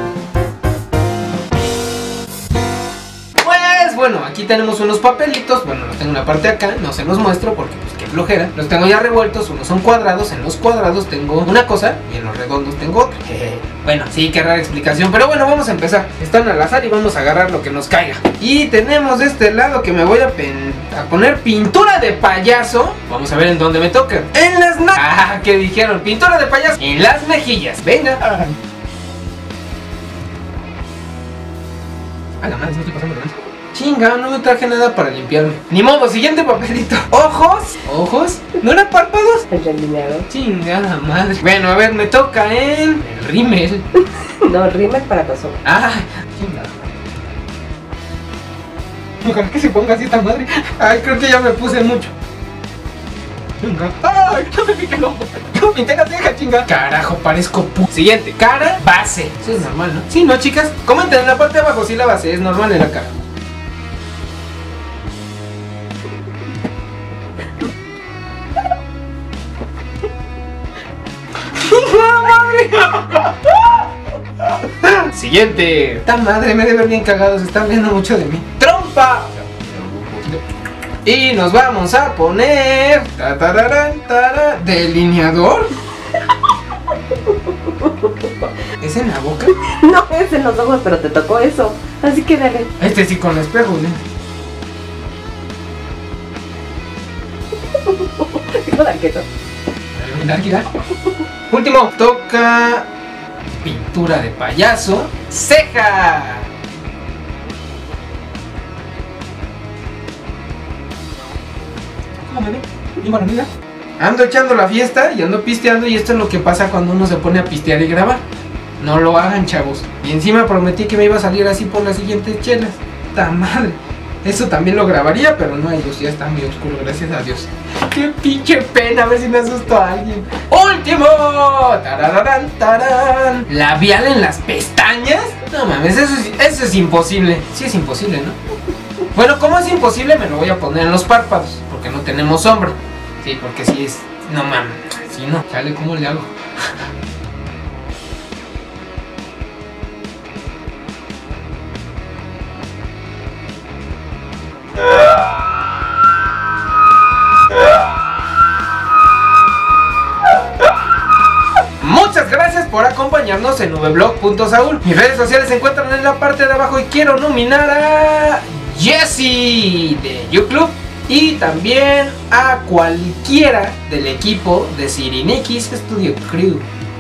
bueno, aquí tenemos unos papelitos, bueno, los tengo en la parte de acá, no se los muestro porque pues qué flojera. Los tengo ya revueltos, unos son cuadrados, en los cuadrados tengo una cosa y en los redondos tengo otra. bueno, sí, qué rara explicación, pero bueno, vamos a empezar. Están al azar y vamos a agarrar lo que nos caiga. Y tenemos de este lado que me voy a, poner pintura de payaso. Vamos a ver en dónde me toca. En las... Ah, ¿qué dijeron? Pintura de payaso en las mejillas. Venga. A la madre, no estoy pasando Chinga, no me traje nada para limpiarme. Ni modo, siguiente papelito. Ojos. Ojos. ¿No eran párpados? El delineado. Chingada madre. Bueno, a ver, me toca en el rímel. no, el rímel para los ojos. Ah, chingada. Ojalá que se ponga así esta madre. Ay, creo que ya me puse mucho. Chinga. ¡Ay! No me pique el ojo. No me la ceja, chinga. Carajo, parezco pu. Siguiente, cara, base. Eso es normal, ¿no? Sí, ¿no, chicas? Comenten en la parte de abajo si la base es normal en la cara. Siguiente. Esta madre me debe ver bien cagado, se están viendo mucho de mí. ¡Trompa! Y nos vamos a poner. Delineador. ¿Es en la boca? No, es en los ojos, pero te tocó eso. Así que dale. Este sí con espejo, ¿eh? Último, toca pintura de payaso, ceja. ¿Cómo me ve? Ando echando la fiesta y ando pisteando y esto es lo que pasa cuando uno se pone a pistear y grabar. No lo hagan, chavos. Y encima prometí que me iba a salir así por las siguientes chelas. ¡Ta madre! Eso también lo grabaría, pero no hay luz, ya está muy oscuro, gracias a Dios. ¡Qué pinche pena! A ver si me asustó a alguien. ¡Último! ¡Tarararán, tarán! ¿Labial en las pestañas? No mames, eso es, eso es imposible. Sí es imposible, ¿no? Bueno, como es imposible, me lo voy a poner en los párpados, porque no tenemos sombra. Sí, porque si es... No mames, si no, chale, ¿cómo le hago? Acompañarnos en vblog.saúl. Mis redes sociales se encuentran en la parte de abajo y quiero nominar a Jesse de YouTube y también a cualquiera del equipo de Sirinikis Studio Crew.